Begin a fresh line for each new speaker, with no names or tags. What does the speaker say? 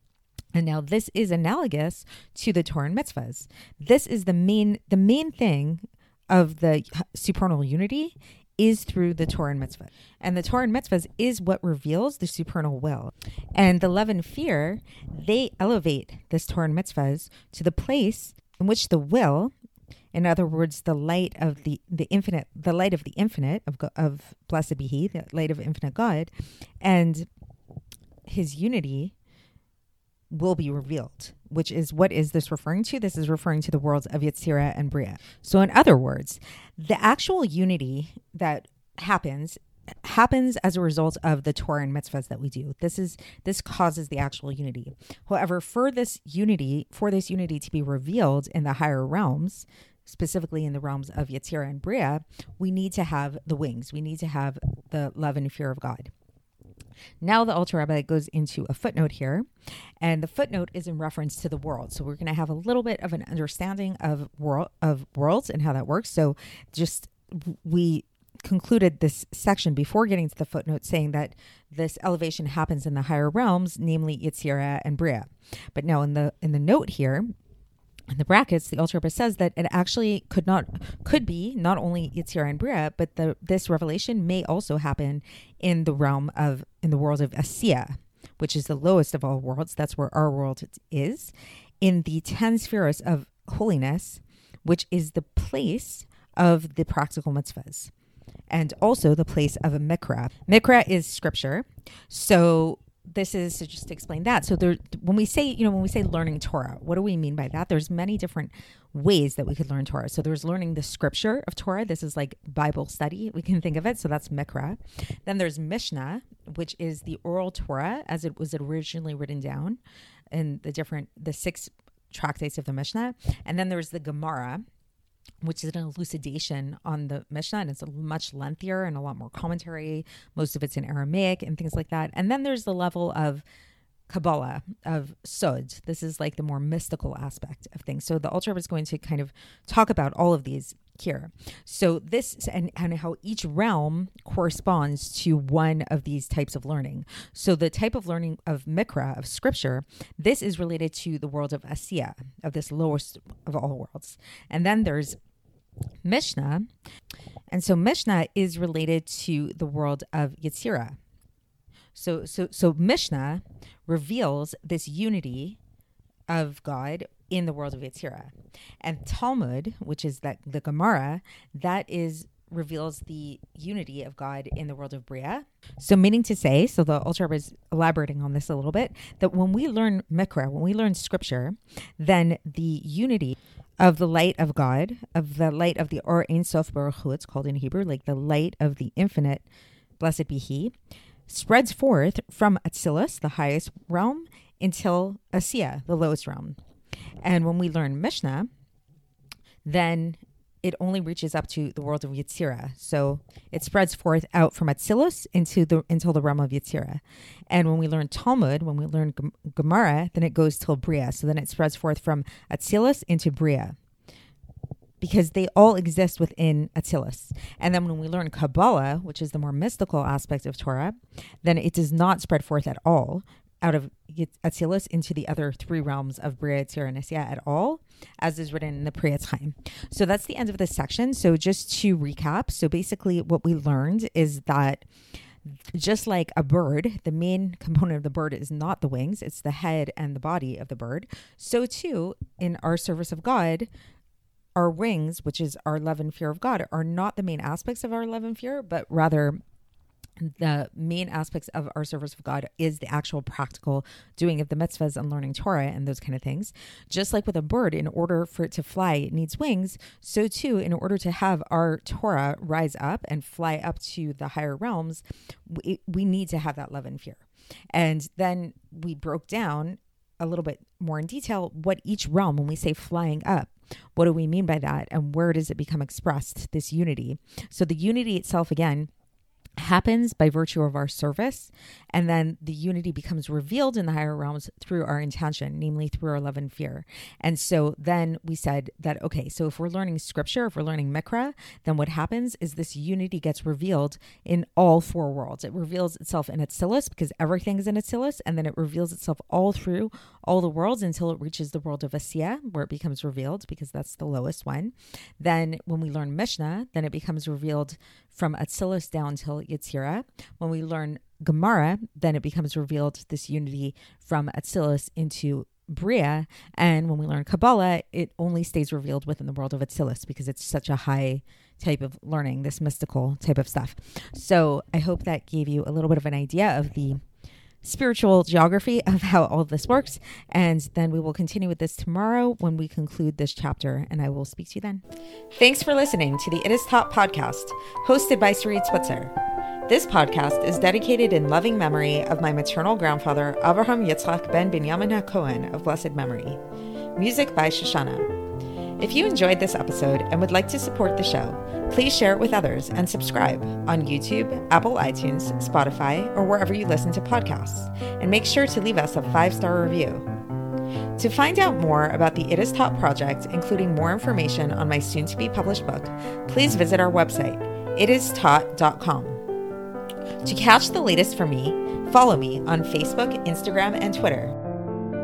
And now this is analogous to the Torah and mitzvahs. This is the main the main thing of the supernal unity is through the Torah and mitzvah. And the Torah and mitzvahs is what reveals the supernal will. And the love and fear, they elevate this Torah and mitzvahs to the place in which the will, in other words, the light of the, the infinite, the light of the infinite, of, of blessed be he, the light of infinite God, and his unity will be revealed, which is what is this referring to? This is referring to the worlds of Yetzirah and Bria. So, in other words, the actual unity that happens happens as a result of the Torah and mitzvahs that we do. This is this causes the actual unity. However, for this unity, for this unity to be revealed in the higher realms, specifically in the realms of Yetzirah and Bria, we need to have the wings. We need to have the love and fear of God. Now the Alter Rebbe goes into a footnote here, and the footnote is in reference to the world. So we're going to have a little bit of an understanding of world of worlds and how that works. So just we concluded this section before getting to the footnote saying that this elevation happens in the higher realms, namely Yetzirah and Bria. But now in the in the note here, in the brackets, the Alter Rebbe says that it actually could not could be not only Yetzirah and Bria, but the this revelation may also happen in the realm of in the world of Asiya, which is the lowest of all worlds. That's where our world is, in the ten spheres of holiness, which is the place of the practical mitzvahs, and also the place of a mikra. Mikra is scripture, so this is just to explain that. So there, when we say, you know, when we say learning Torah, what do we mean by that? There's many different ways that we could learn Torah. So there's learning the scripture of Torah. This is like Bible study. We can think of it. So that's Mikra. Then there's Mishnah, which is the oral Torah as it was originally written down in the different, the six tractates of the Mishnah. And then there's the Gemara, which is an elucidation on the Mishnah, and it's much lengthier and a lot more commentary. Most of it's in Aramaic and things like that. And then there's the level of Kabbalah, of Sod. This is like the more mystical aspect of things. So the Alter is going to kind of talk about all of these here. So this and, and how each realm corresponds to one of these types of learning. So the type of learning of Mikra, of scripture, this is related to the world of Asiya, of this lowest of all worlds. And then there's Mishnah. And so Mishnah is related to the world of Yetzirah. So so so Mishnah reveals this unity of God in the world of Yetzirah. And Talmud, which is that the Gemara, that is reveals the unity of God in the world of Bria. So, meaning to say, so the Alter is elaborating on this a little bit, that when we learn Mikra, when we learn Scripture, then the unity of the light of God, of the light of the Or Ein Sof Baruch Hu, it's called in Hebrew, like the light of the infinite, blessed be He, spreads forth from Atzilus, the highest realm, until Asiya, the lowest realm. And when we learn Mishnah, then it only reaches up to the world of Yetzirah. So it spreads forth out from Atzilus into the until the realm of Yetzirah. And when we learn Talmud, when we learn Gemara, then it goes till Bria. So then it spreads forth from Atzilus into Bria. Because they all exist within Atzilus. And then when we learn Kabbalah, which is the more mystical aspect of Torah, then it does not spread forth at all out of Atzilus uh, into the other three realms of Bria, Asiya at all, as is written in the Pri Etz So that's the end of this section. So just to recap, so basically what we learned is that just like a bird, the main component of the bird is not the wings, it's the head and the body of the bird. So too, in our service of God, our wings, which is our love and fear of God, are not the main aspects of our love and fear, but rather the main aspects of our service of God is the actual practical doing of the mitzvahs and learning Torah and those kind of things. Just like with a bird, in order for it to fly, it needs wings. So, too, in order to have our Torah rise up and fly up to the higher realms, we, we need to have that love and fear. And then we broke down a little bit more in detail what each realm, when we say flying up, what do we mean by that? And where does it become expressed, this unity? So, the unity itself, again, happens by virtue of our service and then the unity becomes revealed in the higher realms through our intention namely through our love and fear. And so then we said that okay so if we're learning scripture if we're learning mikra then what happens is this unity gets revealed in all four worlds. It reveals itself in Atzilus because everything is in Atzilus and then it reveals itself all through all the worlds until it reaches the world of Asiya where it becomes revealed because that's the lowest one. Then when we learn Mishnah then it becomes revealed from Atzilus down till Yetzirah. When we learn Gemara, then it becomes revealed this unity from Atzilus into Bria. And when we learn Kabbalah, it only stays revealed within the world of Atzilus because it's such a high type of learning, this mystical type of stuff. So I hope that gave you a little bit of an idea of the spiritual geography of how all this works. And then we will continue with this tomorrow when we conclude this chapter, and I will speak to you then. Thanks for listening to the It Is Taught podcast, hosted by Sarit Switzer. This podcast is dedicated in loving memory of my maternal grandfather, Avraham Yitzchak ben Binyamin HaKohen of blessed memory. Music by Shoshannah. If you enjoyed this episode and would like to support the show, please share it with others and subscribe on YouTube, Apple iTunes, Spotify, or wherever you listen to podcasts. And make sure to leave us a five star review. To find out more about the It Is Taught project, including more information on my soon to be published book, please visit our website, itistaught.com. To catch the latest from me, follow me on Facebook, Instagram, and Twitter.